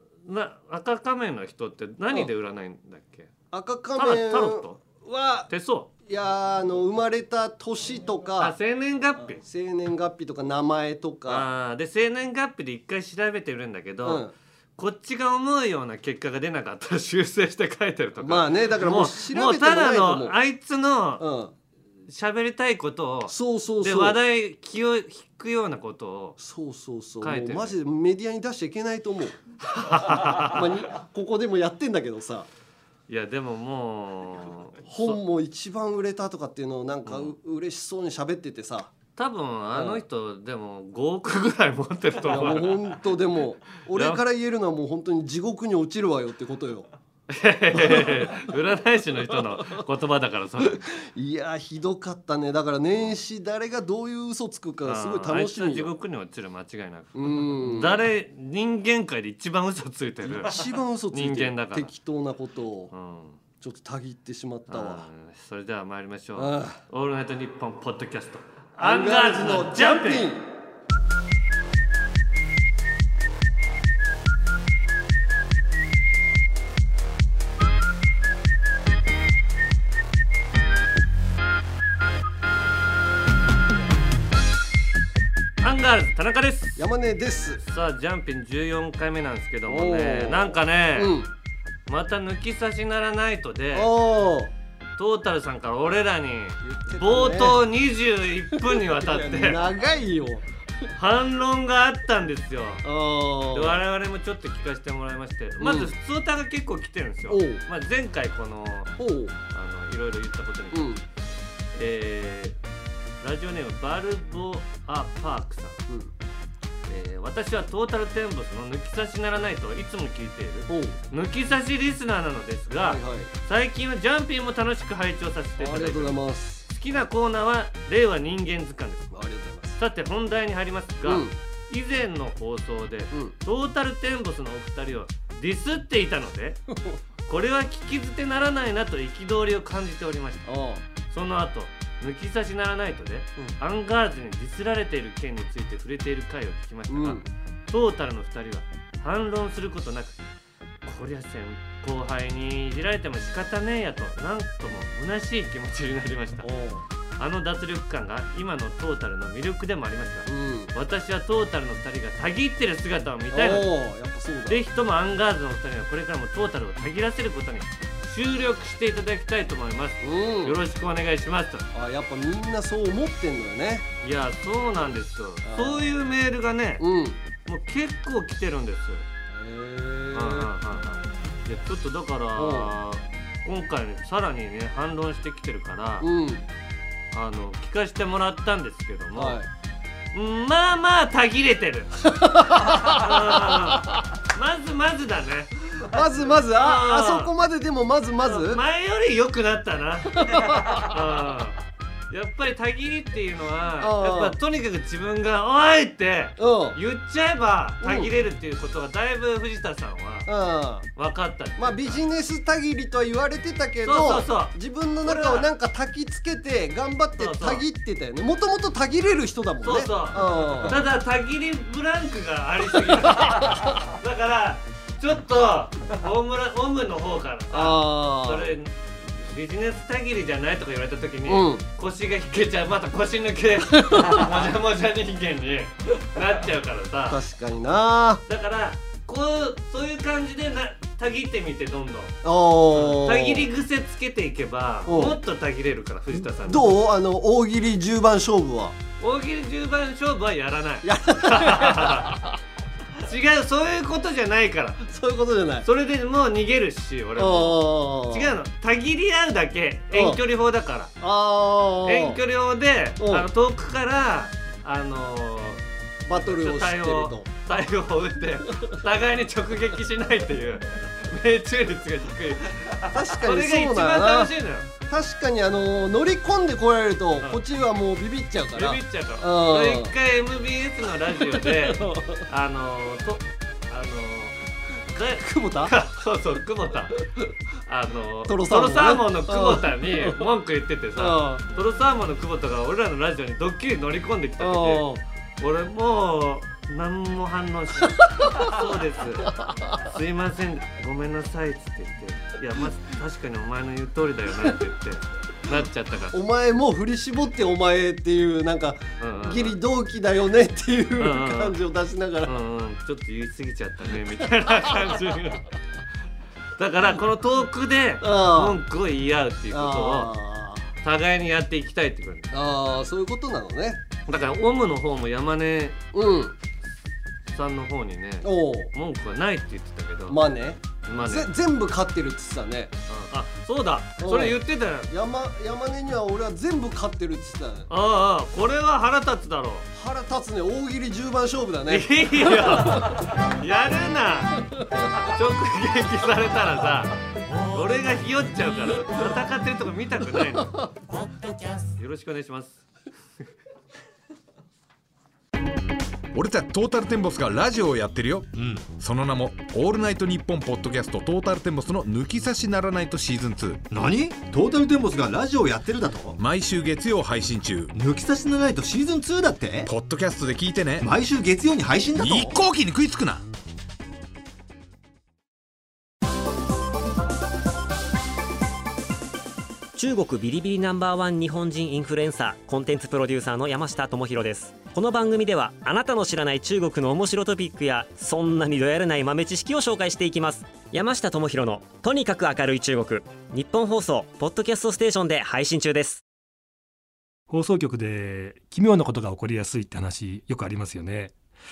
な赤仮面の人って何で占いんだっけ赤タ仮ロ面タロットは手相いやーあの生まれた年とあか生年月日生年月日とか名前とかあーで生年月日で一回調べてるんだけど、うんこっちが思うような結果が出なかったら修正して書いてるとかまあねだからもうも調うもべうてもたなだいと思うのあいつのうん、喋りたいことをそうそうでそう話題気を引くようなことをそうそうそう書いてるもうマジでメディアに出しちゃいけないと思 うまあにここでもやってんだけどさいやでももう本も一番売れたとかっていうのをなんかう、嬉しそうに喋っててさ多分あの人でも5億ぐらい持って るといや思もうう本当でも俺から言えるのはもう本当に地獄に落ちるわよってことよ占い師の人の言葉だからそれいやーひどかったねだから年始誰がどういう嘘つくかすごいあーあ楽いつしはみ地よ獄に落ちる間違いなく、うん誰人間界で一番嘘ついてる、一番嘘ついて人間るだから適当なことをうんちょっとたぎってしまったわうんそれでは参りましょうあ「オールナイトニッポン」ポッドキャストアンガールズのジャンピンアンガールズ田中です山根ですさあジャンピン14回目なんですけどもおねーなんかね、うんまた抜き差しならないとでおートータルさんから俺らにってたね冒頭21分にわたって長いよ反論があったんですよあでー我々もちょっと聞かせてもらいましてまず普通歌が結構来てるんですよ、おうまあ、前回このおうあのいろいろ言ったことに、うんえーラジオネームバルボアパークさん、うんえー私はトータルテンボスの「抜き差しならない」といつも聞いているおう抜き差しリスナーなのですが、はいはい最近はジャンピンも楽しく拝聴させていあただりがいとてうございます好きなコーナーは「令和人間図鑑」ですありがとうございますさて本題に入りますが、うん以前の放送でうんトータルテンボスのお二人をディスっていたのでこれは聞き捨てならないなと憤りを感じて おりましたああその後抜き差しならないとで、うアンガールズにディスられている件について触れている回を聞きましたうが、んトータルの2人は反論することなくこりゃ先後輩にいじられても仕方ねえやとなんとも虚しい気持ちになりましたおうあの脱力感が今のトータルの魅力でもありますがうん私はトータルの2人がたぎってる姿を見おうたいのですやっぱそうだぜひともアンガールズのお二人はこれからもトータルをたぎらせることに注力していただきたいと思いますうんよろしくお願いしますとあやっぱみんなそう思ってんのよねいやそうなんですよあーそういうメールがねうんへもう結構来てるんですよえはいはいはいでちょっとだから今回ねさらにね反論してきてるから、うんあの聞かせてもらったんですけども、はいうんまあまあたぎれてるうんまずまずだねまずま ずああーあそこまででもまずまず前より良くなったなうんやっぱりたぎりっていうのはあーやっぱとにかく自分が「おい!」ってうんうん言っちゃえばたぎれるっていうことがだいぶ藤田さんは分かったっていうかまあビジネスたぎりとは言われてたけそうそどうそう自分の中をなんか焚きつけて頑張ってそうそうたぎってたよねもともとたぎれる人だもんねそうそうただたぎりブランクがありすぎるだからちょっとオムラオムの方からさあそれービジネスたぎりじゃないとか言われた時に、うん腰が引けちゃうまた腰抜 けもじゃもじゃ人間になっちゃうからさ確かになだからこうそういう感じでなたぎってみてどんどんおたぎり癖つけていけばおうもっとたぎれるから藤田さんにどうあの大喜利10番勝負は大喜利10番勝負はやらない 違うそういうことじゃないからそういうことじゃないそれでもう逃げるし俺もあー違うのたぎり合うだけ遠距離法だかあらー遠距離法でうんあの遠くからあのーバトルを知ってると対応を打 って互いに直撃しないっていう命中率が低い確かそにれがそう一だ番よな楽しいのよ確かにあの乗り込んでこられるとんこっちはもうビビっちゃうからビビっちゃうからうん一回 MBS のラジオ であのーとあのーが久保田 そうそう久保田あのトロサーモンねトモンの久保田に文句言っててさトロサーモンの久保田が俺らのラジオにドッキリ乗り込んできた時うん俺もう何も反応しない そうですすいませんごめんなさいっつって言っていやまあ確かにお前の言う通りだよなって言ってなっちゃったからお前も振り絞ってお前っていうなんかうんうんうんギリ同期だよねっていううんうん感じを出しながらうんうんちょっと言い過ぎちゃったねみたいな感じだからこのトークであー文句を言い合うっていうことをあー互いにやっていきたいってことねあーそういうことなのねだからオムの方も山根うんさんの方にねおお文句はないって言ってたけどまあね今ねぜ全部勝ってるっつってたねああそうだおうそれ言ってたよ山山根には俺は全部勝ってるっつってたねああこれは腹立つだろ腹立つね大喜利10番勝負だう、ねいいよやるな直撃されたらさ俺がひよっちゃうから戦ってるとこ見たくないのよろしくお願いします俺たちトータルテンボスがラジオをやってるよ、その名も「オールナイトニッポン」ポッドキャストトータルテンボスの「抜き差しならないと」シーズン2何トータルテンボスがラジオやってるだと毎週月曜配信中抜き差しならないとシーズン2だってポッドキャストで聞いてね毎週月曜に配信だと一向機に食いつくな中国ビリビリナンバーワン日本人インフルエンサーコンテンツプロデューサーの山下智博ですこの番組ではあなたの知らない中国の面白トピックやそんなにどやらない豆知識を紹介していきます山下智博のとにかく明るい中国日本放送ポッドキャストステーションで配信中です放送局で奇妙なことが起こりやすいって話よくありますよね